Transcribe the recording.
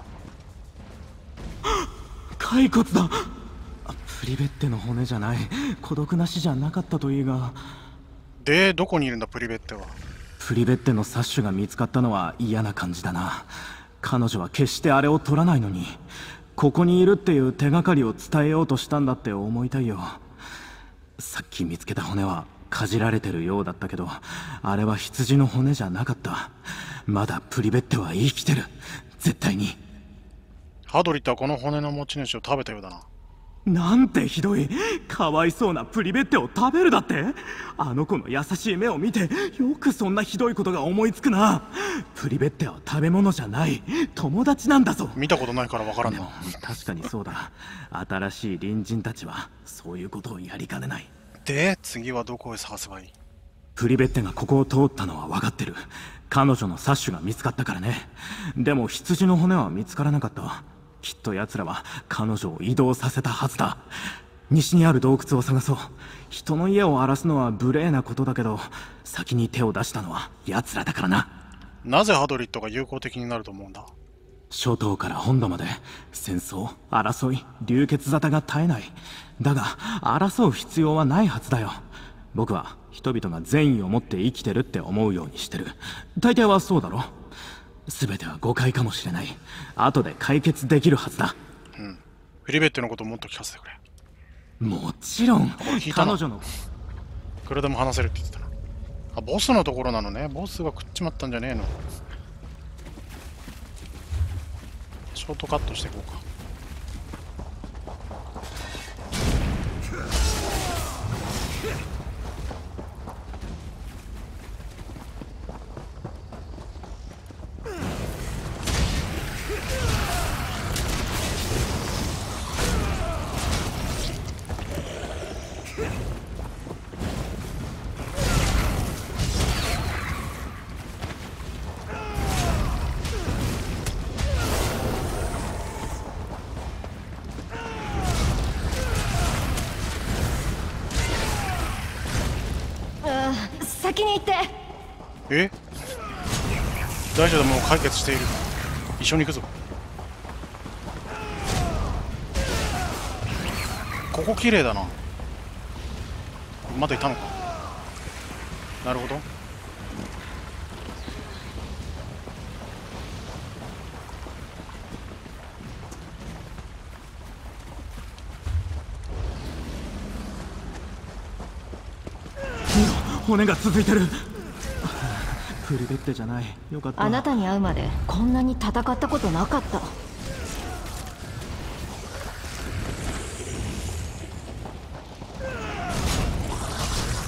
骸骨だ。あプリベッテの骨じゃない。孤独な死じゃなかったといいが。でどこにいるんだプリベッテは？プリベッテの殺種が見つかったのは嫌な感じだな。彼女は決してあれを取らないのに。ここにいるっていう手がかりを伝えようとしたんだって思いたいよ。さっき見つけた骨はかじられてるようだったけどあれは羊の骨じゃなかった。まだプリベッテは生きてる。絶対にハドリットはこの骨の持ち主を食べたようだな。なんてひどい。かわいそうなプリベッテを食べるだって。あの子の優しい目を見てよくそんなひどいことが思いつくな。プリベッテは食べ物じゃない。友達なんだぞ。見たことないからわからんな。確かにそうだ。新しい隣人たちはそういうことをやりかねない。で次はどこへ探せばいい？プリベッテがここを通ったのは分かってる。彼女の殺種が見つかったからね。でも羊の骨は見つからなかったきっと奴らは彼女を移動させたはずだ。西にある洞窟を探そう。人の家を荒らすのは無礼なことだけど先に手を出したのは奴らだからな。なぜハドリットが友好的になると思うんだ？諸島から本土まで戦争争い流血沙汰が絶えない。だが争う必要はないはずだよ。僕は人々が善意を持って生きてるって思うようにしてる。大抵はそうだろ全ては誤解かもしれない。後で解決できるはずだ。うん。フリベッテのことをもっと聞かせてくれ。もちろん。彼女の。いくらでも話せるって言ってたな。あボスのところなのね。ボスが食っちまったんじゃねえの。ショートカットしていこうか先に行って。え？大丈夫だもう解決している。一緒に行くぞ。ここ綺麗だな。まだいたのか。なるほど。骨が続いてる。プリベッテじゃない。よかった。あなたに会うまでこんなに戦ったことなかった。